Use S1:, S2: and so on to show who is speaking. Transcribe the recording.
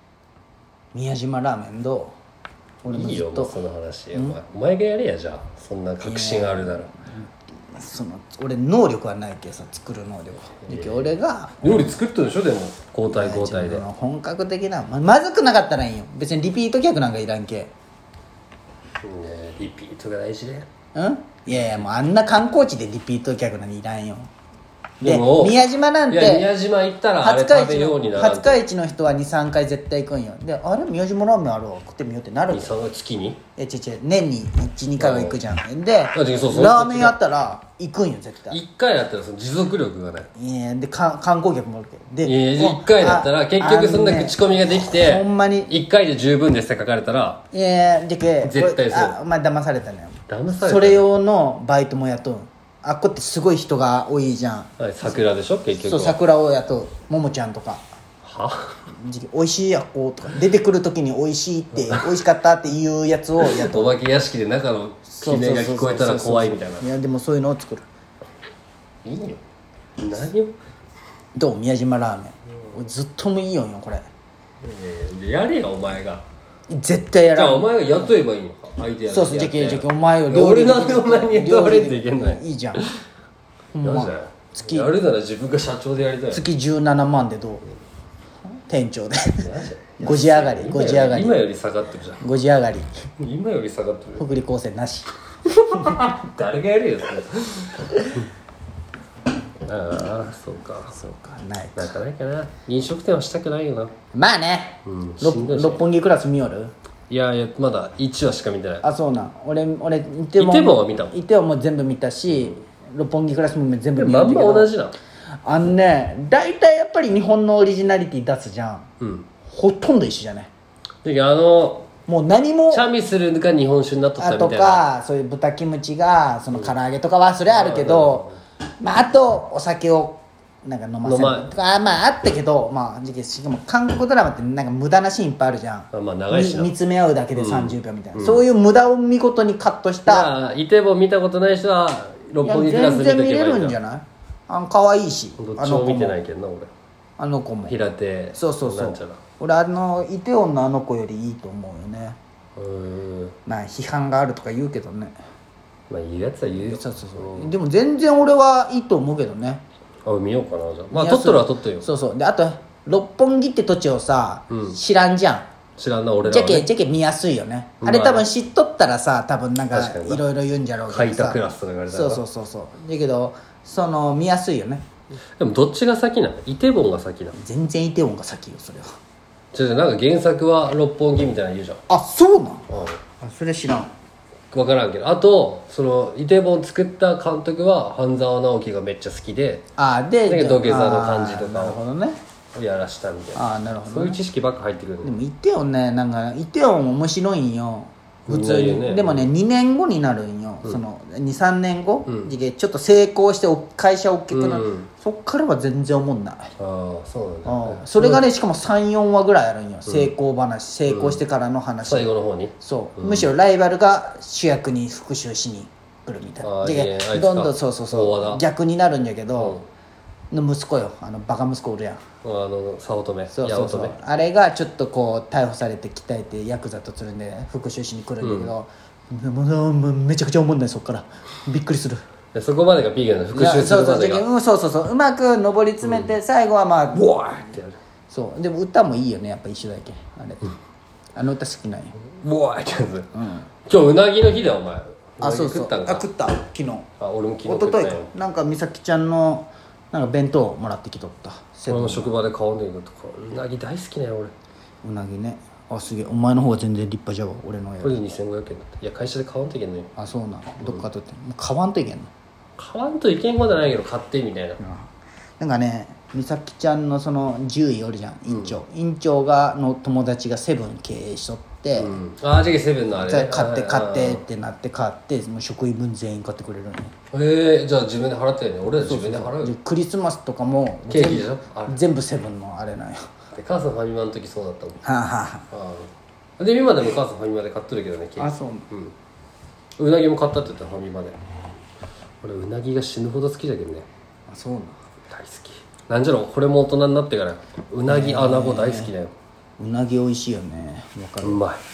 S1: 宮島ラーメンどう俺も
S2: いい
S1: ず
S2: よ
S1: っ
S2: もう
S1: と
S2: その話お前お前がやれやじゃあそんな確信あるなら
S1: その俺能力はないけどさ作る能力で俺が
S2: 料理作ったでしょでも交代交代で
S1: 自分の本格的なままずくなかったらいいよ別にリピート客なんかいらんけ
S2: うんねリピートが大事ね
S1: うんいやいやもうあんな観光地でリピート客なんていらんよ
S2: で
S1: で
S2: も
S1: 宮島なん
S2: いや
S1: て
S2: 宮島行ったらあれ
S1: 廿日市
S2: 食べよう
S1: の
S2: になら
S1: 廿
S2: んと
S1: 日市の人は23回絶対行くんよであれ宮島ラーメンあるわ食ってみようってなるけど
S2: 23が月に
S1: え違う違う年に12回は行くじゃんで
S2: あ違うそうそう
S1: ラーメンあったら行くんよ絶対
S2: 1回だったらその持続力がない
S1: いやでか観光客もおるけどで
S2: いやいや
S1: もう
S2: 1回だったら
S1: あ
S2: 結局そんな口コミができて
S1: あのねほんまに
S2: 1回で十分ですって書かれたら
S1: いやいやじゃけ
S2: 絶対そう
S1: これあまあ騙されたのよ
S2: 騙された
S1: それ用のバイトも雇うあっこってすごい人が多いじゃん
S2: はい桜でしょ結
S1: そう
S2: 局は
S1: 桜を雇うももちゃんとか
S2: は
S1: じゃけ美味しいやっことか出てくる時に美味しいって美味しかったっていうやつを 雇う
S2: お化け屋敷で中の悲鳴が聞こえたら怖いみたいない
S1: やでもそういうのを作る
S2: いいよ何を
S1: どう宮島ラーメン俺ずっともいいよんよこれ
S2: えーやれよお前が
S1: 絶対や
S2: じゃ
S1: ら
S2: あお
S1: ん
S2: 前が雇えばいいのか相手やる
S1: そうそうじゃけじゃけお前を
S2: 俺
S1: で
S2: なんでお前に雇われていけんのよ
S1: 料理でいいじゃん
S2: 嫌じゃない
S1: 月
S2: やるなら自分が社長でやりたい
S1: 月17万でどう店長で5時上がり
S2: 今より
S1: 5時上がり
S2: 今より下がってるじゃ
S1: 5時上がり
S2: ん今より下がってる
S1: 北陸高専なし
S2: 誰がやるよそれああそうか
S1: そうかない
S2: なかなかな飲食店はしたくないよな
S1: まあね
S2: うん
S1: ろ
S2: しんどいし
S1: 六本木クラス見よる
S2: いやいやまだ1話しか見てない
S1: あそうなん俺俺イテウォン
S2: イテウォンは見たもん
S1: イテウォンも全部見たし六本木クラスも全部見
S2: ま
S1: た
S2: ん
S1: け
S2: ま
S1: ど
S2: 同じな
S1: あのね大体やっぱり日本のオリジナリティ出すじゃん
S2: うん
S1: ほとんど一緒じゃない
S2: だあの
S1: もう何も
S2: チャミスルが日本酒になっとった
S1: あ
S2: みた
S1: と
S2: いな
S1: かそういう豚キムチがその唐揚げとかはそれあるけど、まあ、あとお酒をなんか飲ませ
S2: 飲ま
S1: るとかあまああったけど、まあ、しかも韓国ドラマってなんか無駄なシーンいっぱいあるじゃん
S2: あまあ長いしな
S1: み見つめ合うだけで30秒みたいな、そういう無駄を見事にカットした、
S2: まあイテボ見たことない人は六本
S1: い
S2: 木ク
S1: や
S2: ラス
S1: 全
S2: 見
S1: 然
S2: と
S1: 見
S2: け
S1: れ
S2: ば
S1: る
S2: いい
S1: ん
S2: ん
S1: じ
S2: だ
S1: ゃないあの可愛いし
S2: どっ
S1: あ
S2: ち
S1: の
S2: も
S1: 子
S2: 見てな
S1: も
S2: いけどな俺
S1: あの子も
S2: 平手
S1: そうそうそ
S2: な
S1: うん
S2: ちゃら
S1: 俺あのイテウォンのあの子よりいいと思うよね
S2: うーん
S1: まあ批判があるとか言うけどね
S2: まあいいやつは言うよ
S1: そうそうそうでも全然俺はいいと思うけどね
S2: あ見ようかなじゃあまあ
S1: いや
S2: 撮っとるは撮っとるよ
S1: そうそうであと六本木って土地をさ、知らんじゃん
S2: 知らんな俺ら
S1: じゃ
S2: は
S1: け
S2: ね
S1: じゃけ見やすいよね、
S2: うん
S1: あれ多分知っとったらさ多分なんか
S2: 確かにない
S1: ろいろ言うんじゃろうけど
S2: 開
S1: さ
S2: 拓ラスとか言われた
S1: そ
S2: ら
S1: うそうそうそうだけどその見やすいよね
S2: でもどっちが先なのイテボンが先なの
S1: 全然イテウォンが先よそれは
S2: ちょっとなんか原作は六本木みたいなの言うじゃん
S1: あそうなん
S2: うん
S1: あそれ知らん
S2: 分からんけどあとそのイテボン作った監督は半沢直樹がめっちゃ好きで
S1: あで
S2: だけど
S1: じゃあ
S2: 土下座の感じとか
S1: あーな
S2: を
S1: るほどね
S2: やらしたみたいな
S1: ああなるほど
S2: そういう知識ばっか入ってくる
S1: で
S2: の
S1: もイテウォンねなんかイテウォン面白いんよ普通
S2: い
S1: に、
S2: やいいね
S1: でもね2年後になるんよ、その23年後、
S2: うん
S1: でちょっと成功してお会社大きくなる、
S2: うん
S1: そっからは全然思んない、
S2: ああそうなんだ
S1: う
S2: ね
S1: んそれがねしかも34話ぐらいあるんよ、成功話成功してからの話、
S2: 最後の方に
S1: そう、むしろライバルが主役に復讐しに来るみたい
S2: あ
S1: な
S2: ーいいね
S1: で
S2: あいつか
S1: どんどんそうそう
S2: 大和
S1: そ
S2: 田
S1: う逆になるんやけど、の息子よあのバカ息子おるやん
S2: あの早乙女
S1: そう
S2: 八
S1: そう
S2: 乙
S1: そ
S2: 女
S1: うあれがちょっとこう逮捕されて鍛えてヤクザとつるんで復讐しに来るんだけど、もうもうめちゃくちゃ思んないそっからびっくりする
S2: でそこまでがピーゲンの復讐する
S1: いやそう
S2: ま
S1: そう
S2: で
S1: じ
S2: が
S1: ゃけ
S2: っ
S1: んうんそうそうそううまく上り詰めて、最後はまあボワー
S2: てやる
S1: そうでも歌もいいよねやっぱ一緒だけあれ、あの歌好きなんよ、
S2: うわーってやつ、今日うなぎの日だよお前
S1: あ
S2: なぎ
S1: そうそう
S2: 食ったん
S1: あ
S2: か
S1: 食った昨日
S2: あ俺も昨日
S1: 一
S2: 食
S1: 昨
S2: った
S1: 日
S2: よ
S1: かなんか美咲ちゃんのなんか弁当もらってきとったセ
S2: 俺
S1: ブン
S2: も職場で買うんだけどこううなぎ大好きね俺
S1: うなぎねあすげえお前の方が全然立派じゃわ俺の
S2: こ
S1: よ
S2: れで2500円だっていや会社で買わんといけんのよ
S1: あそうなのどっかとってもう買わんといけんの
S2: 買わんといけんことはないけど買ってみたいな
S1: なんかね美咲ちゃんのその獣医おるじゃん院長、院長がの友達がセブン経営しとって、
S2: うんあーじゃけセブンのあれ
S1: じゃあ
S2: ね
S1: 買って
S2: あー
S1: 買ってってなって買ってもう食費分全員買ってくれるのよ
S2: えー、じゃあ自分で払ったよね俺ら自分で払う
S1: で
S2: よ
S1: クリスマスとかも
S2: ケーキでしょあ
S1: 全部セブンのあれなんよ
S2: れで母さんファミマの時そうだったもん
S1: はあ、は
S2: あーで今でも母さんファミマで買っとるけどねケ
S1: あ、
S2: ー
S1: あ
S2: キ
S1: そう
S2: うんうなぎも買ったって言ったファミマで俺うなぎが死ぬほど好きだけどね
S1: あそうな
S2: 大好きなんじゃろうこれも大人になってからうなぎ穴子大好きだよ
S1: うなぎ美味しいよねわか
S2: う
S1: る
S2: まい